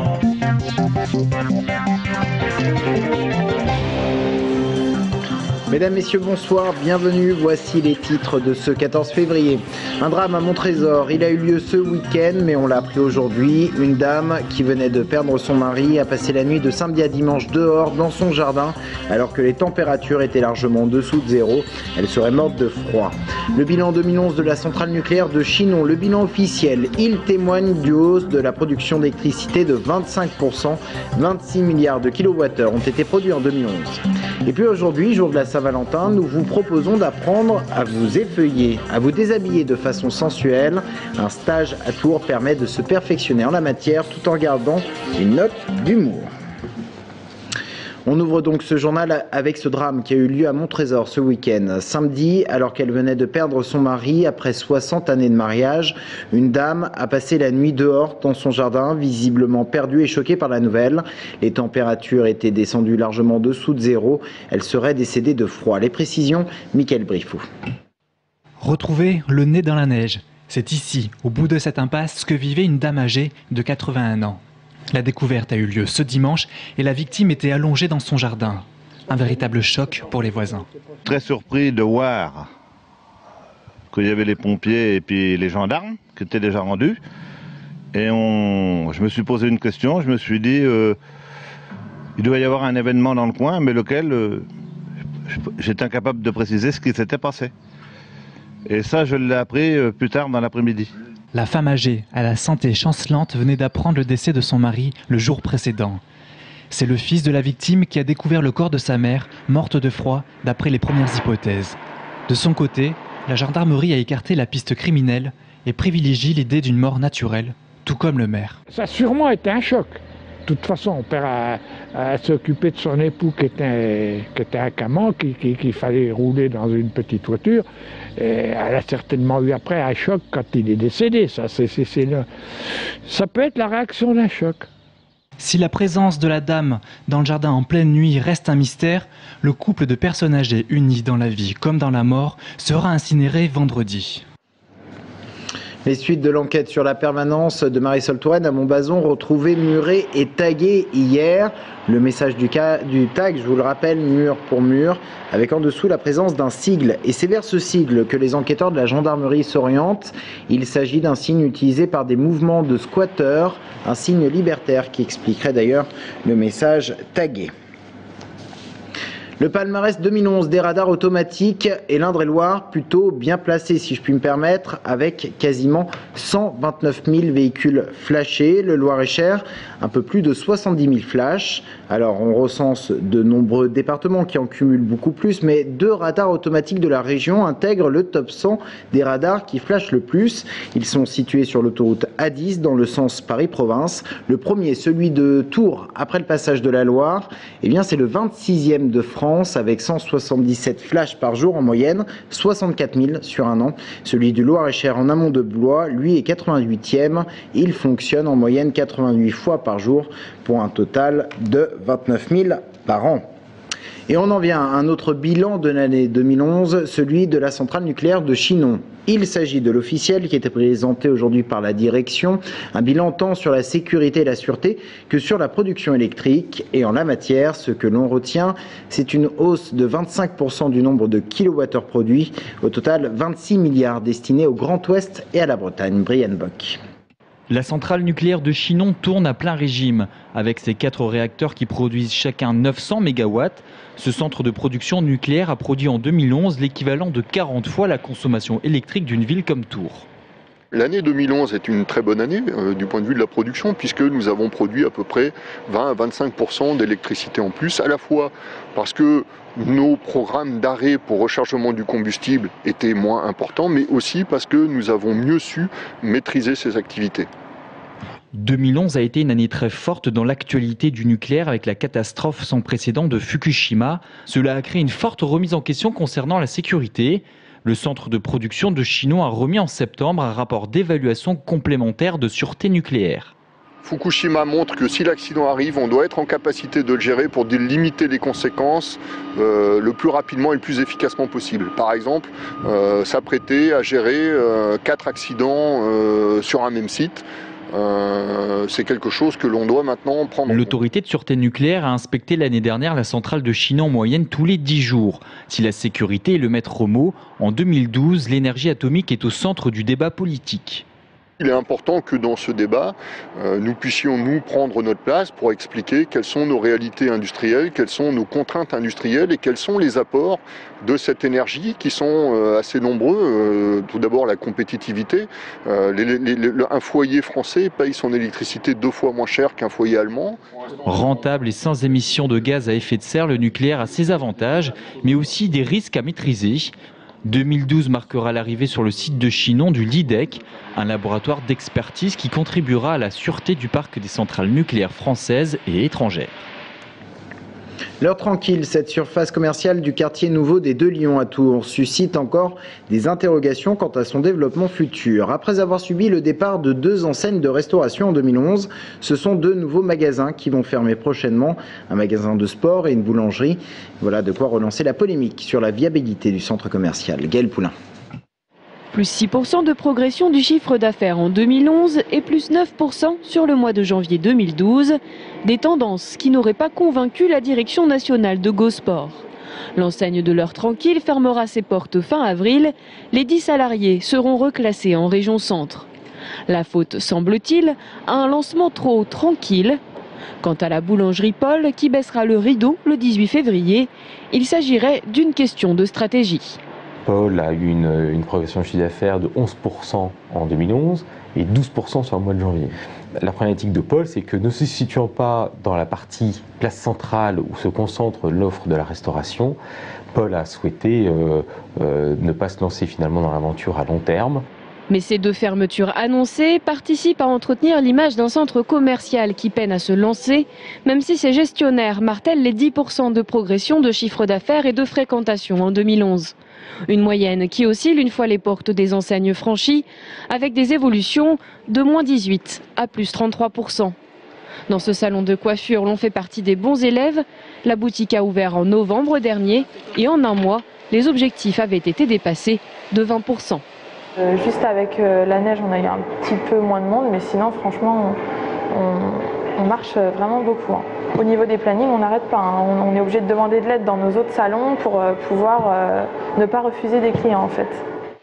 you. Mesdames, Messieurs, bonsoir, bienvenue. Voici les titres de ce 14 février. Un drame à Montrésor. Il a eu lieu ce week-end, mais on l'a appris aujourd'hui. Une dame qui venait de perdre son mari a passé la nuit de samedi à dimanche dehors dans son jardin, alors que les températures étaient largement en dessous de zéro. Elle serait morte de froid. Le bilan 2011 de la centrale nucléaire de Chinon, le bilan officiel, il témoigne du hausse de la production d'électricité de 25%. 26 milliards de kilowattheures ont été produits en 2011. Et puis aujourd'hui, jour de la Saint-Valentin, nous vous proposons d'apprendre à vous effeuiller, à vous déshabiller de façon sensuelle. Un stage à Tours permet de se perfectionner en la matière tout en gardant une note d'humour. On ouvre donc ce journal avec ce drame qui a eu lieu à Montrésor ce week-end. Samedi, alors qu'elle venait de perdre son mari après 60 années de mariage, une dame a passé la nuit dehors dans son jardin, visiblement perdue et choquée par la nouvelle. Les températures étaient descendues largement dessous de zéro. Elle serait décédée de froid. Les précisions, Michael Brifou. Retrouver le nez dans la neige. C'est ici, au bout de cette impasse, que vivait une dame âgée de 81 ans. La découverte a eu lieu ce dimanche et la victime était allongée dans son jardin. Un véritable choc pour les voisins. Très surpris de voir qu'il y avait les pompiers et puis les gendarmes qui étaient déjà rendus. Et on... je me suis posé une question, je me suis dit, euh, il doit y avoir un événement dans le coin, mais lequel euh, j'étais incapable de préciser ce qui s'était passé. Et ça, je l'ai appris euh, plus tard dans l'après-midi. La femme âgée, à la santé chancelante, venait d'apprendre le décès de son mari le jour précédent. C'est le fils de la victime qui a découvert le corps de sa mère, morte de froid, d'après les premières hypothèses. De son côté, la gendarmerie a écarté la piste criminelle et privilégie l'idée d'une mort naturelle, tout comme le maire. Ça a sûrement été un choc. De toute façon, on père a, s'occuper de son époux qui était, qui était un camion, qu'il fallait rouler dans une petite voiture. Elle a certainement eu après un choc quand il est décédé. Ça, ça peut être la réaction d'un choc. Si la présence de la dame dans le jardin en pleine nuit reste un mystère, le couple de personnes âgées unis dans la vie comme dans la mort sera incinéré vendredi. Les suites de l'enquête sur la permanence de Marisol Touraine à Montbazon, retrouvées murées et taguées hier. Le message du, du, tag, je vous le rappelle, mur pour mur, avec en dessous la présence d'un sigle. Et c'est vers ce sigle que les enquêteurs de la gendarmerie s'orientent. Il s'agit d'un signe utilisé par des mouvements de squatteurs, un signe libertaire qui expliquerait d'ailleurs le message tagué. Le palmarès 2011 des radars automatiques et l'Indre-et-Loire plutôt bien placé, si je puis me permettre, avec quasiment 129 000 véhicules flashés. Le Loir-et-Cher, un peu plus de 70 000 flashs. Alors, on recense de nombreux départements qui en cumulent beaucoup plus, mais deux radars automatiques de la région intègrent le top 100 des radars qui flashent le plus. Ils sont situés sur l'autoroute A10 dans le sens Paris-Province. Le premier, celui de Tours, après le passage de la Loire, eh bien, c'est le 26e de France avec 177 flashs par jour en moyenne, 64 000 sur un an. Celui du Loir-et-Cher en amont de Blois, lui, est 88e. Il fonctionne en moyenne 88 fois par jour pour un total de 29 000 par an. Et on en vient à un autre bilan de l'année 2011, celui de la centrale nucléaire de Chinon. Il s'agit de l'officiel qui était présenté aujourd'hui par la direction, un bilan tant sur la sécurité et la sûreté que sur la production électrique. Et en la matière, ce que l'on retient, c'est une hausse de 25% du nombre de kilowattheures produits, au total 26 milliards destinés au Grand Ouest et à la Bretagne. Brian Bock. La centrale nucléaire de Chinon tourne à plein régime, avec ses quatre réacteurs qui produisent chacun 900 MW. Ce centre de production nucléaire a produit en 2011 l'équivalent de 40 fois la consommation électrique d'une ville comme Tours. L'année 2011 est une très bonne année euh, du point de vue de la production puisque nous avons produit à peu près 20 à 25% d'électricité en plus, à la fois parce que nos programmes d'arrêt pour rechargement du combustible étaient moins importants, mais aussi parce que nous avons mieux su maîtriser ces activités. 2011 a été une année très forte dans l'actualité du nucléaire avec la catastrophe sans précédent de Fukushima. Cela a créé une forte remise en question concernant la sécurité. Le centre de production de Chinon a remis en septembre un rapport d'évaluation complémentaire de sûreté nucléaire. Fukushima montre que si l'accident arrive, on doit être en capacité de le gérer pour limiter les conséquences euh, le plus rapidement et le plus efficacement possible. Par exemple, euh, s'apprêter à gérer euh, quatre accidents sur un même site. c'est quelque chose que l'on doit maintenant prendre. L'autorité de sûreté nucléaire a inspecté l'année dernière la centrale de Chine en moyenne tous les 10 jours. Si la sécurité est le maître mot, en 2012, l'énergie atomique est au centre du débat politique. Il est important que dans ce débat, euh, nous puissions nous prendre notre place pour expliquer quelles sont nos réalités industrielles, quelles sont nos contraintes industrielles et quels sont les apports de cette énergie qui sont euh, assez nombreux. Euh, tout d'abord la compétitivité. un foyer français paye son électricité deux fois moins cher qu'un foyer allemand. Rentable et sans émissions de gaz à effet de serre, le nucléaire a ses avantages, mais aussi des risques à maîtriser. 2012 marquera l'arrivée sur le site de Chinon du LIDEC, un laboratoire d'expertise qui contribuera à la sûreté du parc des centrales nucléaires françaises et étrangères. L'heure tranquille, cette surface commerciale du quartier nouveau des Deux Lions à Tours suscite encore des interrogations quant à son développement futur. Après avoir subi le départ de deux enseignes de restauration en 2011, ce sont deux nouveaux magasins qui vont fermer prochainement, un magasin de sport et une boulangerie. Voilà de quoi relancer la polémique sur la viabilité du centre commercial. Gaël Poulain. Plus 6% de progression du chiffre d'affaires en 2011 et plus 9% sur le mois de janvier 2012. Des tendances qui n'auraient pas convaincu la direction nationale de Gosport. L'enseigne de l'heure tranquille fermera ses portes fin avril. Les 10 salariés seront reclassés en région centre. La faute, semble-t-il, à un lancement trop tranquille. Quant à la boulangerie Paul, qui baissera le rideau le 18 février, il s'agirait d'une question de stratégie. Paul a eu une, progression de chiffre d'affaires de 11% en 2011 et 12% sur le mois de janvier. La problématique de Paul, c'est que ne se situant pas dans la partie place centrale où se concentre l'offre de la restauration, Paul a souhaité euh, euh, ne pas se lancer finalement dans l'aventure à long terme. Mais ces deux fermetures annoncées participent à entretenir l'image d'un centre commercial qui peine à se lancer, même si ses gestionnaires martèlent les 10% de progression de chiffre d'affaires et de fréquentation en 2011. Une moyenne qui oscille une fois les portes des enseignes franchies, avec des évolutions de moins 18 à plus 33%. Dans ce salon de coiffure, l'on fait partie des bons élèves. La boutique a ouvert en novembre dernier et en un mois, les objectifs avaient été dépassés de 20%. Euh, juste avec euh, la neige, on a eu un petit peu moins de monde, mais sinon, franchement, on, marche vraiment beaucoup. Hein. Au niveau des plannings, on n'arrête pas. Hein. On, est obligé de demander de l'aide dans nos autres salons pour euh, pouvoir ne pas refuser des clients en fait.